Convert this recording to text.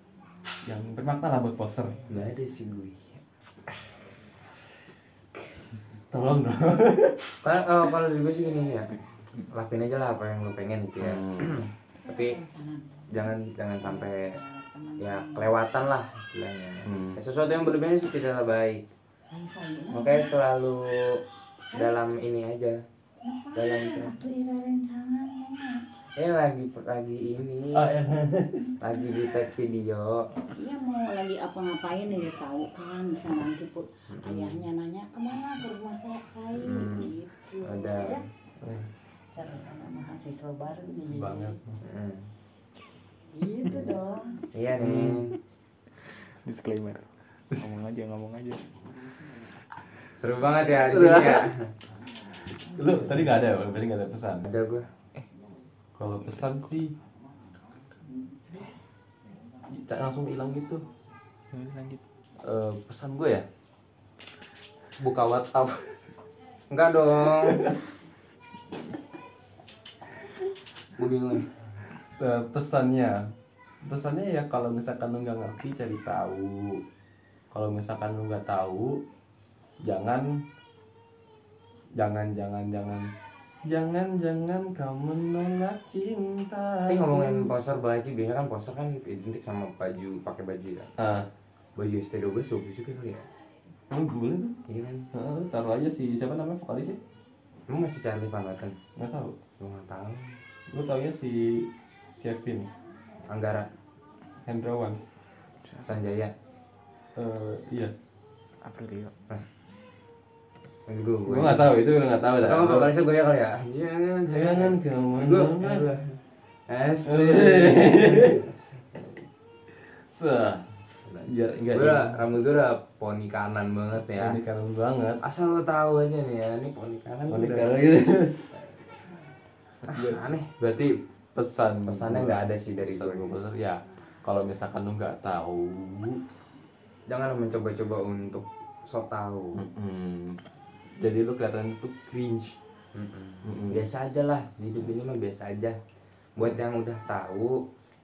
yang bermakna lah buat poser nggak ada sih gue tolong dong kalau eh, kalau dari gue sih gini ya lakuin aja lah apa yang lo pengen gitu ya tapi jangan jangan sampai ya kelewatan lah istilahnya Hmm. Ya, sesuatu yang berlebihan itu tidaklah baik Iya, makanya selalu dalam ini aja dalam Waktu irarin tangan enak. eh lagi lagi ini Ah, ya. lagi di tag video Dia mau lagi apa ngapain dia tahu kan bisa nanti pun ayahnya nanya kemana ke rumah kakak Hmm. gitu. Ada. Ya, cara anak mahasiswa baru nih. banget Hmm. Gitu dong. iya nih Disclaimer. Ngomong aja, ngomong aja. seru banget ya di sini ya lu tadi gak ada ya? berarti gak ada pesan ada gue Kalau pesan sih Cak langsung hilang gitu. Lanjut. Eh, pesan gue ya. Buka WhatsApp. Enggak dong. Gue bingung. Eh, pesannya pesannya ya kalau misalkan lu nggak ngerti cari tahu kalau misalkan lu nggak tahu jangan jangan jangan jangan jangan jangan kau menolak cinta Tapi Hmm. ngomongin poster baju, biasanya kan poster kan identik sama baju, pakai baju ya. ah Baju ST12 bagus juga kali ya. lu boleh tuh Iya kan? Ah, lu taruh aja si siapa namanya vokalisnya Emang masih Charlie Van Houten? nggak tahu Gue nggak tahu. lu taunya si Kevin Anggara, Hendrawan Sanjaya. Eh, iya Aprilio Yang Gue gue nggak tahu itu udah nggak tahu dah Atau nggak vokalisnya gue ya kali ya? Jangan, jangan kau Gue, menolak gue. Asik. Seh. Biar enggak Gue udah, rambut gue udah poni kanan banget ya. Ini kangen banget. Asal lo tahu aja nih ya, ini poni kanan. Unik udah- banget gitu. Ah, aneh. Berarti pesan Pesannya gua- nggak ada sih dari pesan gue. gua pesan, ya kalau misalkan lu nggak tahu Jangan mencoba-coba untuk sok tahu. Hmm. mm-mm. jadi lu kelihatan itu cringe Mm-mm. Biasa aja lah, di hidup ini mah biasa aja. Buat yang udah tahu,